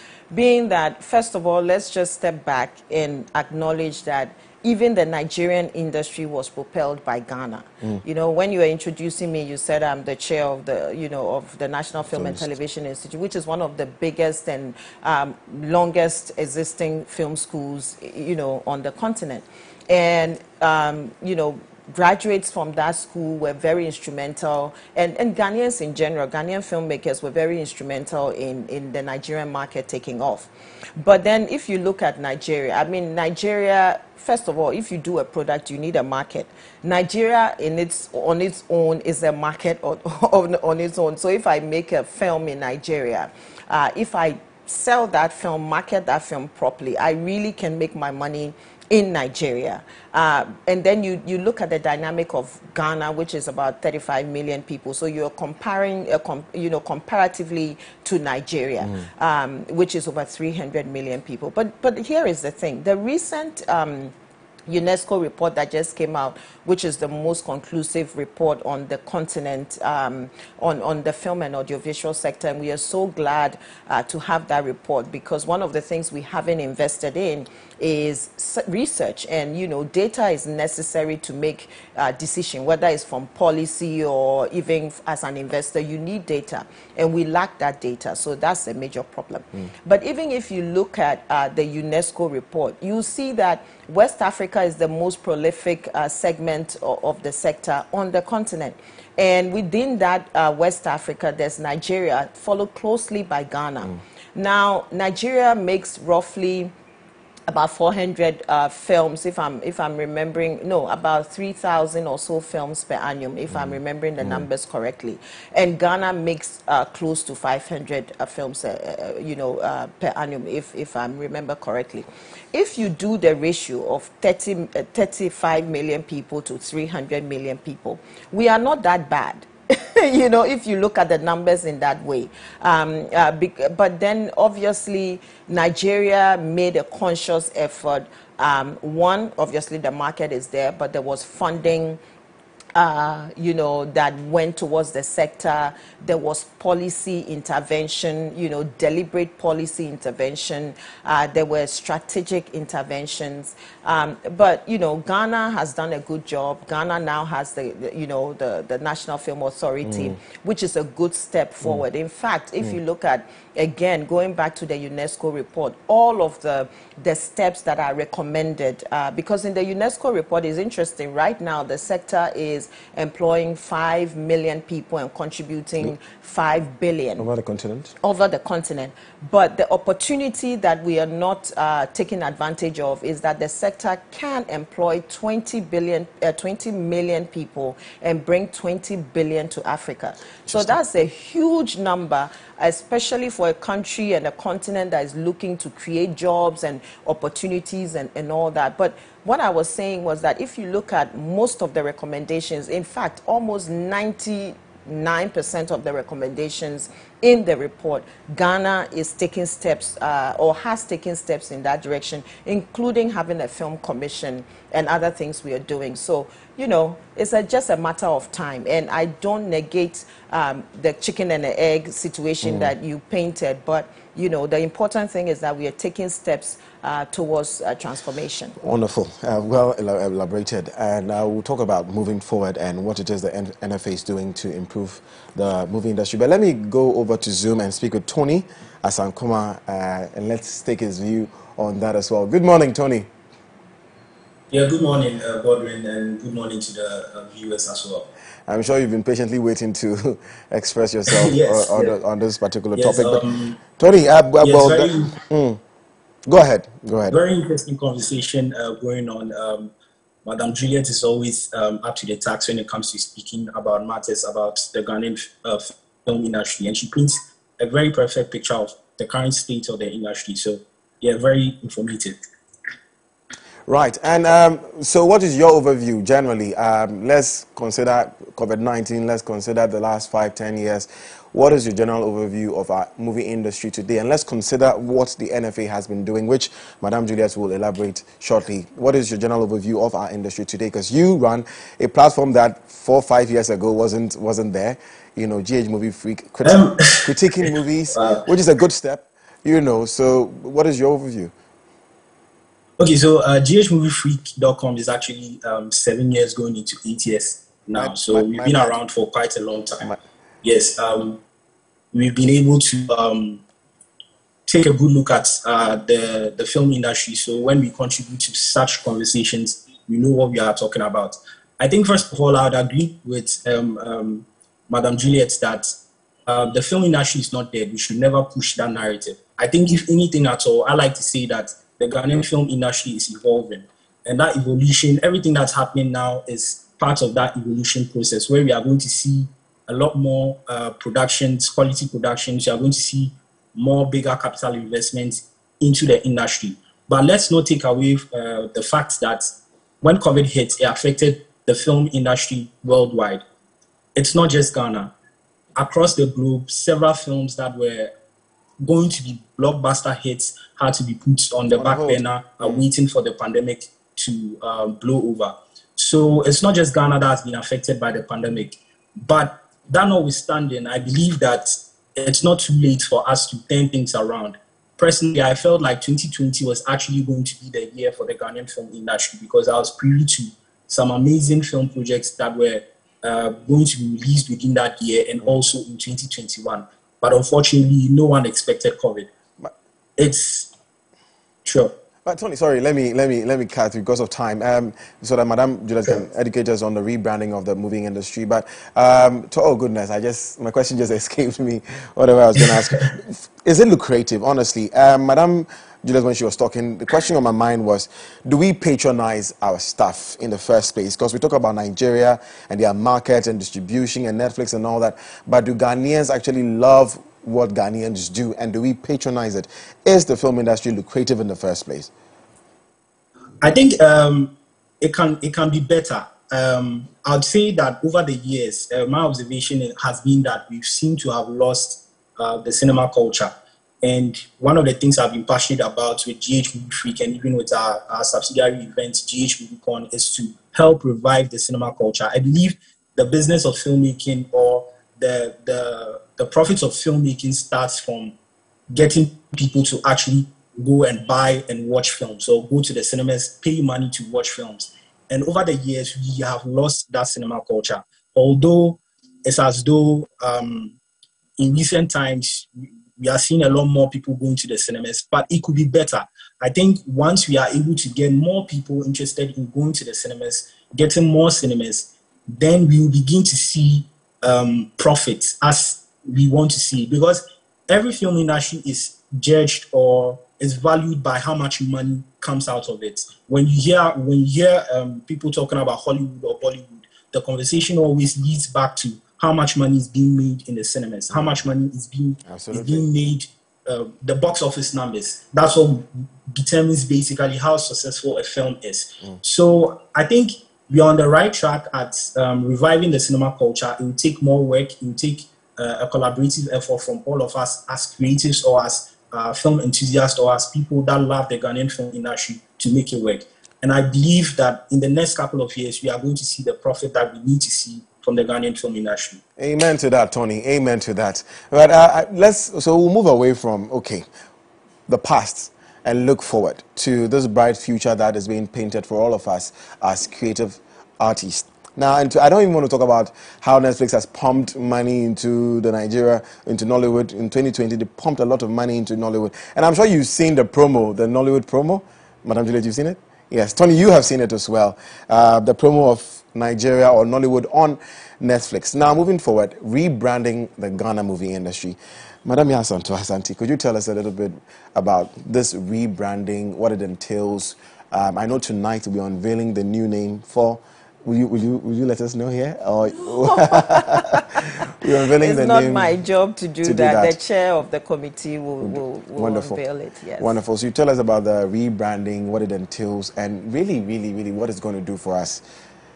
Being that, first of all, let's just step back and acknowledge that even the Nigerian industry was propelled by Ghana. You know, when you were introducing me, you said I'm the chair of the, you know, of the National Film and Television Institute, which is one of the biggest and um, longest existing film schools, you know, on the continent. And, um, you know, graduates from that school were very instrumental, and, and Ghanaians in general, Ghanaian filmmakers were very instrumental in, in the Nigerian market taking off. But then, if you look at Nigeria, I mean, Nigeria, first of all, if you do a product, you need a market. Nigeria, in its, on its own, is a market on, on, on its own. So, if I make a film in Nigeria, uh, if I sell that film, market that film properly, I really can make my money in Nigeria. Uh, and then you, you look at the dynamic of Ghana, which is about 35 million people. So you're comparing, uh, com, you know, comparatively to Nigeria, um, which is over 300 million people. But, but here is the thing. The recent um, UNESCO report that just came out, which is the most conclusive report on the continent, um, on, on the film and audiovisual sector. And we are so glad uh, to have that report because one of the things we haven't invested in is research. And, you know, data is necessary to make uh, decision, whether it's from policy or even as an investor, you need data. And we lack that data. So that's a major problem. Mm. But even if you look at uh, the UNESCO report, you see that West Africa is the most prolific uh, segment of, of, the sector on the continent. And within that uh, West Africa, there's Nigeria, followed closely by Ghana. Mm. Now, Nigeria makes roughly about 400 uh, films, if I'm if I'm remembering. No, about 3,000 or so films per annum, if mm. I'm remembering the mm. numbers correctly. And Ghana makes uh, close to 500 uh, films, uh, uh, you know, uh, per annum, if if I remember correctly. If you do the ratio of 30, 35 million people to 300 million people, we are not that bad. you know, if you look at the numbers in that way. Um, uh, but then obviously Nigeria made a conscious effort. Um, one, obviously the market is there, but there was funding uh, you know, that went towards the sector. There was policy intervention, you know, deliberate policy intervention. Uh, there were strategic interventions. Um, but, you know, Ghana has done a good job. Ghana now has the, the you know, the, the National Film Authority, mm. which is a good step forward. Mm. In fact, if mm. you look at again, going back to the UNESCO report, all of the, the steps that are recommended, uh, because in the UNESCO report is interesting. Right now, the sector is employing 5 million people and contributing 5 billion. Over the continent? Over the continent. But the opportunity that we are not uh, taking advantage of is that the sector can employ 20 billion, uh, 20 million people and bring 20 billion to Africa. So that's a huge number especially for a country and a continent that is looking to create jobs and opportunities and, and all that. But what I was saying was that if you look at most of the recommendations, in fact, almost 99% of the recommendations in the report, Ghana is taking steps uh, or has taken steps in that direction, including having a film commission and other things we are doing. So, you know, it's a, just a matter of time. And I don't negate um, the chicken and the egg situation mm. that you painted, but, you know, the important thing is that we are taking steps uh, towards uh, transformation. Wonderful. Uh, well elaborated. And uh, we'll talk about moving forward and what it is the NFA is doing to improve the movie industry. But let me go over to Zoom and speak with Tony Asankomah, uh, and let's take his view on that as well. Good morning, Tony. Yeah, good morning, uh, Godwin, and good morning to the viewers as well. I'm sure you've been patiently waiting to express yourself yes, on, yeah. on, this particular yes, topic. Um, but Tony, uh, yes, well, very, mm, go ahead. Go ahead. Very interesting conversation uh, going on. Um, Madam Juliet is always um, up to the task when it comes to speaking about matters about the Ghanaian uh, film industry, and she paints a very perfect picture of the current state of the industry. So, yeah, very informative. Right, and um, so what is your overview generally? Um, let's consider COVID 19, let's consider the last five, ten years. What is your general overview of our movie industry today? And let's consider what the NFA has been doing, which Madame Juliet will elaborate shortly. What is your general overview of our industry today? Because you run a platform that four, five years ago wasn't, wasn't there. You know, GH Movie Freak, criti um, critiquing movies, wow. which is a good step. You know, so what is your overview? Okay, so uh, ghmoviefreak.com is actually um, seven years going into eight years now. My, so my, we've my been around for quite a long time. yes, um, we've been able to um, take a good look at uh, the, the film industry. So when we contribute to such conversations, we know what we are talking about. I think, first of all, I would agree with um, um, Madam Juliet that uh, the film industry is not dead. We should never push that narrative. I think, if anything at all, I like to say that the Ghanaian film industry is evolving. And that evolution, everything that's happening now is part of that evolution process where we are going to see a lot more uh, productions, quality productions. You are going to see more bigger capital investments into the industry. But let's not take away uh, the fact that when COVID hit, it affected the film industry worldwide. It's not just Ghana. Across the globe, several films that were going to be blockbuster hits had to be put on the on back hold. burner, uh, waiting for the pandemic to um, blow over. So it's not just Ghana that has been affected by the pandemic. But that notwithstanding, I believe that it's not too late for us to turn things around. Personally, I felt like 2020 was actually going to be the year for the Ghanaian film industry because I was privy to some amazing film projects that were uh, going to be released within that year and also in 2021. But unfortunately, no one expected COVID. It's sure. But Tony, sorry, let me let me let me cut because of time, um, so that Madam Juliet can educate us on the rebranding of the moving industry. But um, to oh goodness, I just my question just escaped me. Whatever I was going to ask, is it lucrative? Honestly, um, Madam Juliet, when she was talking, the question on my mind was, do we patronize our stuff in the first place? Because we talk about Nigeria and their market and distribution and Netflix and all that, but do Ghanaians actually love what Ghanaians do and do we patronize it? Is the film industry lucrative in the first place? I think um, it can it can be better. Um, I'd say that over the years, uh, my observation has been that we seem to have lost uh, the cinema culture. And one of the things I've been passionate about with GH Movie Freak and even with our, our subsidiary event, GH MovieCon, is to help revive the cinema culture. I believe the business of filmmaking or the, the the profits of filmmaking starts from getting people to actually go and buy and watch films or go to the cinemas, pay money to watch films. And over the years, we have lost that cinema culture. Although it's as though um, in recent times, we are seeing a lot more people going to the cinemas, but it could be better. I think once we are able to get more people interested in going to the cinemas, getting more cinemas, then we will begin to see um, profits as we want to see because every film industry is judged or is valued by how much money comes out of it. When you hear when you hear um, people talking about Hollywood or Bollywood, the conversation always leads back to how much money is being made in the cinemas, how much money is being is being made, uh, the box office numbers. That's what determines basically how successful a film is. Mm. So I think we are on the right track at um, reviving the cinema culture. It will take more work. It will take uh, a collaborative effort from all of us as creatives or as uh, film enthusiasts or as people that love the Ghanaian film industry to make it work. And I believe that in the next couple of years, we are going to see the profit that we need to see from the Ghanaian film industry. Amen to that, Tony. Amen to that. But uh, let's so we'll move away from okay, the past and look forward to this bright future that is being painted for all of us as creative artists. Now, and I don't even want to talk about how Netflix has pumped money into the Nigeria, into Nollywood. In 2020, they pumped a lot of money into Nollywood. And I'm sure you've seen the promo, the Nollywood promo. Madam Juliet, you've seen it? Yes. Tony, you have seen it as well. Uh, the promo of Nigeria or Nollywood on Netflix. Now, moving forward, rebranding the Ghana movie industry. Madam Yasanto Asante, could you tell us a little bit about this rebranding, what it entails? Um, I know tonight we're unveiling the new name for Will you, will you, will you let us know here? Or you're unveiling it's the not my job to do, to that. do that. The chair of the committee will, will, will Wonderful. unveil it. Yes. Wonderful. So you tell us about the rebranding, what it entails, and really, really, really what it's going to do for us